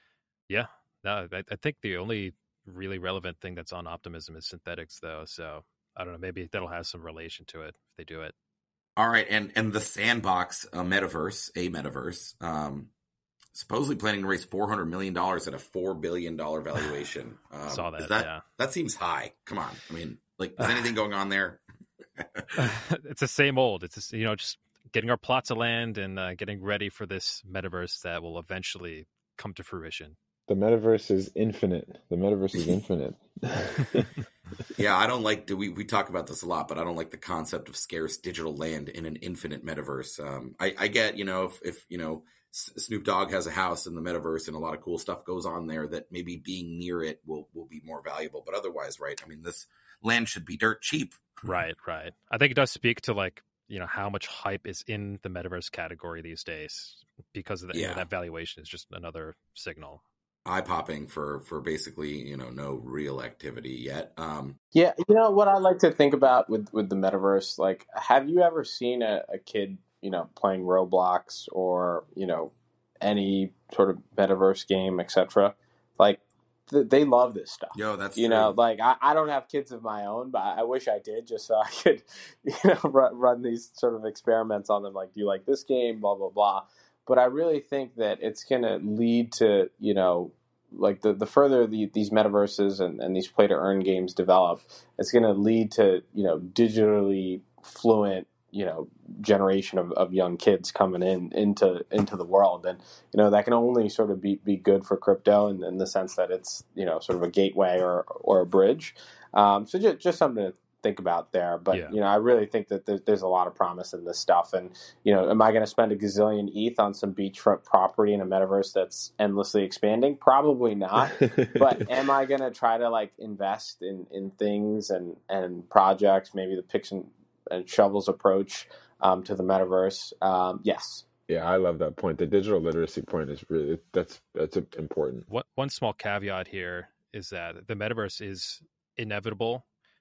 yeah, no, I, I think the only really relevant thing that's on Optimism is Synthetix, though. So I don't know, maybe that'll have some relation to it if they do it. All right, and and the Sandbox uh, metaverse, a metaverse, um, supposedly planning to raise four hundred million dollars at a four billion dollar valuation. Um, Saw that. that yeah. that seems high. Come on. I mean, like, is anything going on there? it's the same old. It's just, you know just getting our plots of land and uh, getting ready for this metaverse that will eventually come to fruition. The metaverse is infinite. The metaverse is infinite. yeah, I don't like. Do we we talk about this a lot, but I don't like the concept of scarce digital land in an infinite metaverse. Um, I, I get, you know, if, if you know Snoop Dogg has a house in the metaverse and a lot of cool stuff goes on there that maybe being near it will will be more valuable. But otherwise, right? I mean, this land should be dirt cheap. Right, right. I think it does speak to like you know how much hype is in the metaverse category these days because of the, yeah. you know, that valuation is just another signal eye popping for for basically you know no real activity yet um yeah you know what i like to think about with with the metaverse like have you ever seen a, a kid you know playing roblox or you know any sort of metaverse game etc like th- they love this stuff yo that's you true. know like I, I don't have kids of my own but i wish i did just so i could you know run, run these sort of experiments on them like do you like this game blah blah blah but I really think that it's going to lead to you know like the, the further the, these metaverses and, and these play to earn games develop, it's going to lead to you know digitally fluent you know generation of, of young kids coming in into into the world and you know that can only sort of be, be good for crypto in, in the sense that it's you know sort of a gateway or or a bridge um, so just, just something to think about there. But yeah. you know, I really think that there's, there's, a lot of promise in this stuff. And you know, am I going to spend a gazillion ETH on some beachfront property in a metaverse that's endlessly expanding? Probably not. but am I going to try to like invest in in things and and projects? Maybe the picks and, and shovels approach um, to the metaverse. Um, yes. Yeah, I love that point. The digital literacy point is really that's that's important. One one small caveat here is that the metaverse is inevitable